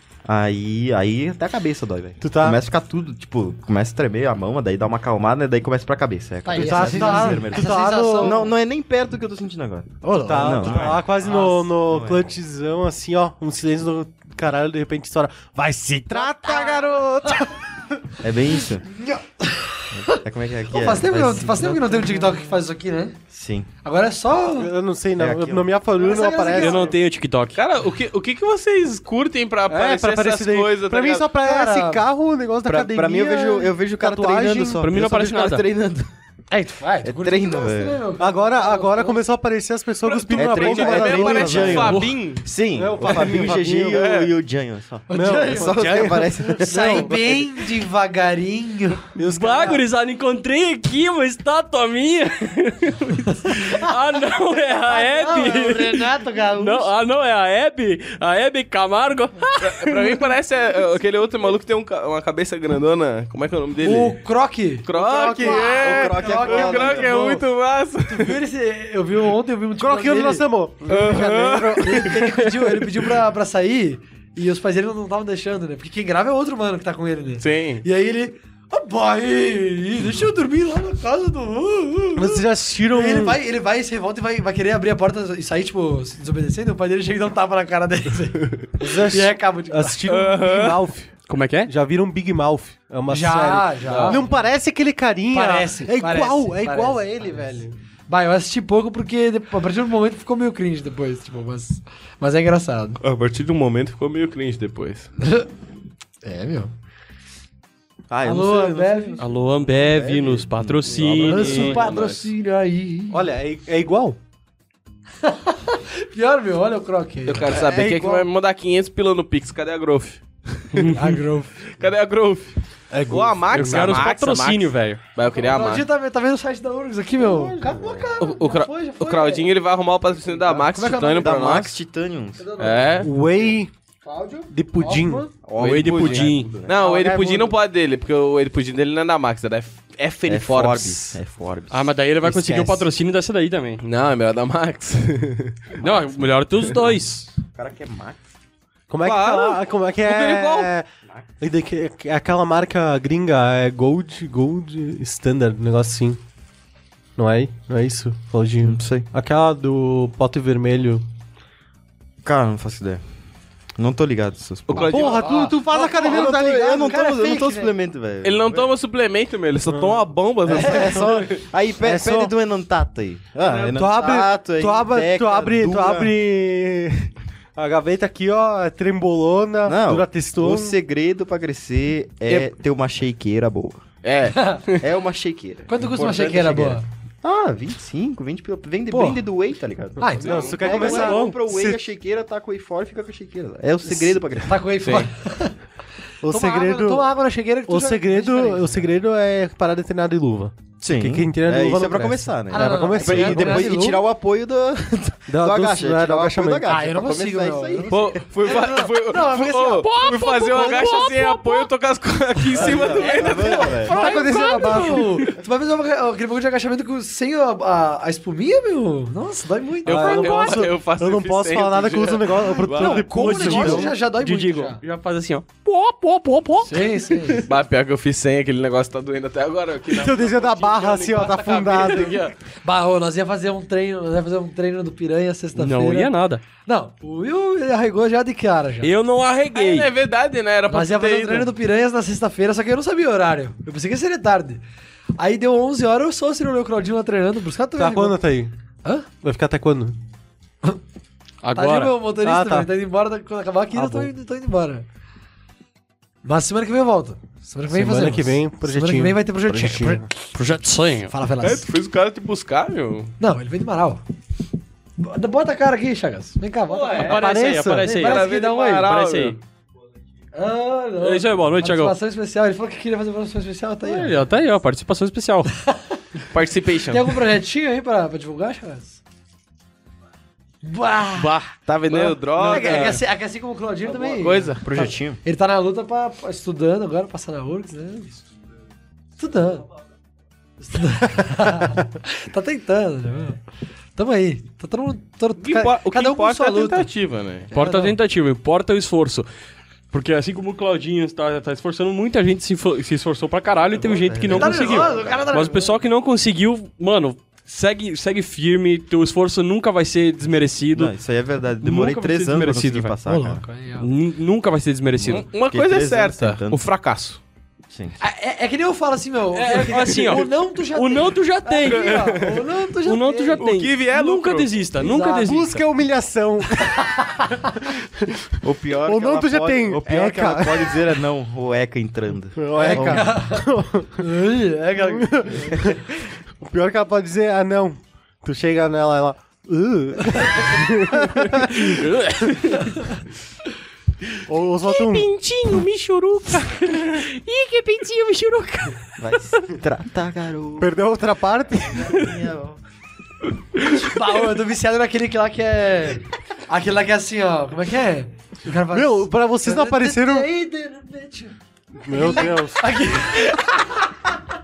Aí, aí até a cabeça dói, velho. Tu tá- Começa a ficar tudo, tipo, começa a tremer a mão, daí dá uma acalmada, né? Daí começa pra cabeça. É, Tá, cabeça e essa de sensação- zero, velho. essa sensação- não, não é nem perto do que eu tô sentindo agora. Tá, Não, tu não tá é. lá quase no, no não é. clutchzão, assim, ó. Um silêncio do caralho, de repente estoura. Vai se tratar, garoto! É bem isso. é como é que é aqui? Pô, é? faz tempo, que, Vai não- se- faz tempo que não tem um TikTok que faz isso aqui, né? Sim. Agora é só. Eu não sei, não. É eu aqui, ó. não me afalho, Parece não aquelas aparece. Eu não tenho TikTok. Cara, o que, o que, que vocês curtem pra É, aparecer pra aparecer essas daí. coisas, pra tá mim ligado? só pra Cara, esse carro, o negócio da Pra, academia. pra mim, eu vejo, eu vejo o cara tatuagem. treinando só. Pra mim não Eu só aparece vejo o cara nada. treinando. É, tu vai, tu É curte treino, o negócio, velho. né, meu? Agora, agora começou a aparecer as pessoas cuspindo é na trem bomba. de- Pra é mim trem de aparece o né? Janho. né? Fabinho. Sim, É, o o Fabinho, Fabinho, o GG e o, é. e o Janho. Só, Não, é só os que aparecem. Sai bem devagarinho. Meus Ah, gurizada, encontrei aqui uma estátua minha. ah, não, é a Hebe. Ah, Renato Gaúcho. Não, ah, não, é a Hebe. A Hebe Camargo. Pra mim parece é, aquele outro maluco que tem um ca- uma cabeça grandona. Como é que é o nome dele? O Croc. Croc, é! O Croc é, foda, é bom. muito massa. Tu viu esse- Eu vi ontem, eu vi um Croque onde nós estamos. ele, ele pediu, ele pediu pra, pra sair e os pais dele não estavam deixando, né? Porque quem grava é outro mano que tá com ele, né? Sim. E aí ele. Ah, pai, deixa eu dormir lá na casa do. uh, uh, uh." Vocês já assistiram. um- Ele vai, ele vai, se revolta e vai, vai querer abrir a porta e sair, tipo, se desobedecendo. O pai dele chega e dá um tapa na cara dele. assim. Vocês já e aí assi- acaba de. assistiram um Big Mouth. Como é que é? Já viram Big Mouth? É uma Já, série. já. Não parece aquele carinha. Parece, É parece, igual, é igual parece, a ele, parece. velho. Bah, eu assisti pouco porque de- a partir do momento ficou meio cringe depois, tipo, mas, mas é engraçado. A partir de um momento ficou meio cringe depois. É, meu. Ah, eu Alô, não sei. eu não Ambev. Alô, Ambev, nos patrocine. Lança um patrocínio aí. Olha, é, é igual. Pior, meu, olha o croque aí. Eu quero saber quem é que igual. vai me mandar 500 pila no Pix. Cadê a Growth? A Grove. Cadê a Growth? É Ou a Max? Eu quero a os Max, a Max. patrocínios, velho. Mas eu queria a O Max. dia tá, tá vendo o site da URGS aqui, meu. Acabou, cara. O, o, Cra- foi, já foi, o Claudinho ele vai arrumar o patrocínio da Max Como é que é o Titânio sei. Da pra Max nós. Titanium. É. Whey Cláudio. de pudim. Hoffman. O Whey de pudim. Não, o Ah, Ele é Pudim muito. não pode dele, porque o Ele Pudim dele não é da Max, é da F- FN É Forbes. Forbes. É Forbes. Ah, mas daí ele vai conseguir o Esquece. patrocínio dessa daí também. Não, é melhor da Max. Não, é melhor ter os dois. Ah, O cara que é Max. Como é que Claro. fala? Como é que Tudo igual. é? E daqui- é Aquela marca gringa é Gold, Gold Standard, um negócio assim. Não é? Não é isso, Claudinho? Não sei. Aquela do pote vermelho. Cara, não faço ideia. Não tô ligado essas O porra. Claudinho, Porra, tu, tu faz academia, não tá ligado? Eu não tô, cara é eu não fake, tô velho. suplemento, velho. ele não toma suplemento, meu, ele só toma assim. uma bomba. É só... Aí, pe É só- pede do Enantato aí. Ah, Tu Enantato abre, aí, tu abre, tu Deca, abre, tu Dura. abre a gaveta aqui, ó, é trembolona, Não, durateston. O segredo pra crescer é ter uma shakeira boa. É. É uma shakeira. Quanto custa uma Importante chequeira boa? Ah, 25, 20 pila. Vem de Pô. brinde do Whey, tá ligado? Ah, então. Não, é se tu quer Aí começar... você compra o Whey, se- a shakeira, taca o Whey fora e fica com a shakeira. É o segredo pra crescer. Tá com aí fora. o Toma Água, segredo... toma água na chegueira que tu O já- segredo, é diferente. o segredo é parar de treinar de luva. Sim. Que quem treina de é, luva isso não é pra cresce. começar, né? Ah, não, não, pra não, começar. é pra E depois e treinar de tirar o apoio do, do, do- agacha, é, do tirar o apoio do agachamento. agacha. Ah, eu não pra consigo, começar meu, isso aí. eu não Pô, fui, fa- fui, Não, porque assim, ó, ô, fui fazer um agacha sem apoio, tocar as coisas aqui em cima do meio da Mano, é velho. Tá acontecendo abaixo. Tu vai fazer uma- aquele bagulho de agachamento com, sem a, a, a espuminha, meu? Nossa, dói muito. Eu, Ah, eu eu, não posso- eu faço Eu não posso falar nada que com usa o negócio. Eu produto Não, Como o depois um negócio então. já, já dói Didigo, muito. Já. já faz assim, ó. Pô, pô, pô, pô. Sim, sim. Bah, pior que eu fiz 100, aquele negócio tá doendo até agora. Aqui na... Teu desenho da barra assim, ó, tá afundado. Aqui, ó. Barro, nós ia fazer um treino, nós ia fazer um treino do Piranha sexta-feira. Não ia nada. Não, o Will ele arregou já de cara já. Eu não arreguei. É, é verdade, né? Era pra Nós ia fazer ido. o treino do Piranhas na sexta-feira, só que eu não sabia o horário. Eu pensei que seria tarde. Aí deu 11 horas, eu sou o Cirilo e o Claudinho lá treinando, por isso que eu tô Tá vendo. quando, tá aí? Hã? Vai ficar até quando? Tá ali Agora. meu motorista, Ah, tá. velho, tá indo embora, tá- quando acabar aqui, Ah, eu tô, bom. indo, tô indo embora. Mas semana que vem eu volto. Semana que vem Semana fazemos. que vem, Semana que projetinho. vem vai ter projetinho. Projetinho. Projeto Sonho. Fala, É, Velas. tu fez o cara te buscar, meu. Não, ele vem de Marau. Bota bota a cara aqui, Chagas. Vem cá, bota a cara. É, Aparece aí, Apareça. aparece aí. Parece Cara, que vem dá de um oi, Marau, Aparece aí. meu. Ah, não. É isso aí, boa noite, Thiago. Participação especial. Ele falou que queria fazer participação especial, tá aí. ó. Olha, ó, tá aí, ó. Participação especial. Participation. Tem algum projetinho aí pra, pra divulgar, Chagas? Bah! Bah, tá vendendo droga. É que- é que assim, é que assim como o Claudinho também. Coisa. Projetinho. Ele tá na luta pra, pra- estudando agora, passar na URGS, né? Estudando. Estudando. tá tentando, né? Tamo aí. Tá todo mundo. todo- O que, ca- impo- o que cada um com importa sua é a luta. tentativa, né? Importa a não. tentativa, importa o esforço. Porque assim como o Claudinho tá, tá esforçando, muita gente se, fo- se esforçou pra caralho e teve gente que não Tá conseguiu. nervoso, o cara tá Mas o pessoal que não conseguiu, mano, segue, segue firme, teu esforço nunca vai ser desmerecido. Não, isso aí é verdade. Demorei Nunca três fiz anos pra conseguir merecido, velho. passar, Ô, cara. louco, aí, ó. Nu- Nunca vai ser desmerecido. Uma Fiquei coisa é três anos certa, tentando. o fracasso. Sim. É, é que nem eu falo assim, meu. É, eu- assim, ó. O não tu já O não tu já tem. Aqui, ó, O não tu já O não tu já O tem. que vier, nunca lucro. desista, nunca Exato. desista. Busca humilhação. O pior Ou que não, ela tu já pode- tem. O pior que ela Eca. pode dizer é não, o Eca entrando. É, cara. Ai, é aquela- O pior que ela pode dizer é ah, não. Tu chega nela, ela... "Uh." Ou ou solta um... pintinho, michuruca. Ih, que pintinho, michuruca. Vai se tratar, garoto. Perdeu outra parte? Bah, ô, eu tô viciado naquele que lá que é. Aquele lá que é assim, ó. Como é que é? O cara fala- Meu, pra vocês não apareceram... Meu Deus. Aqui,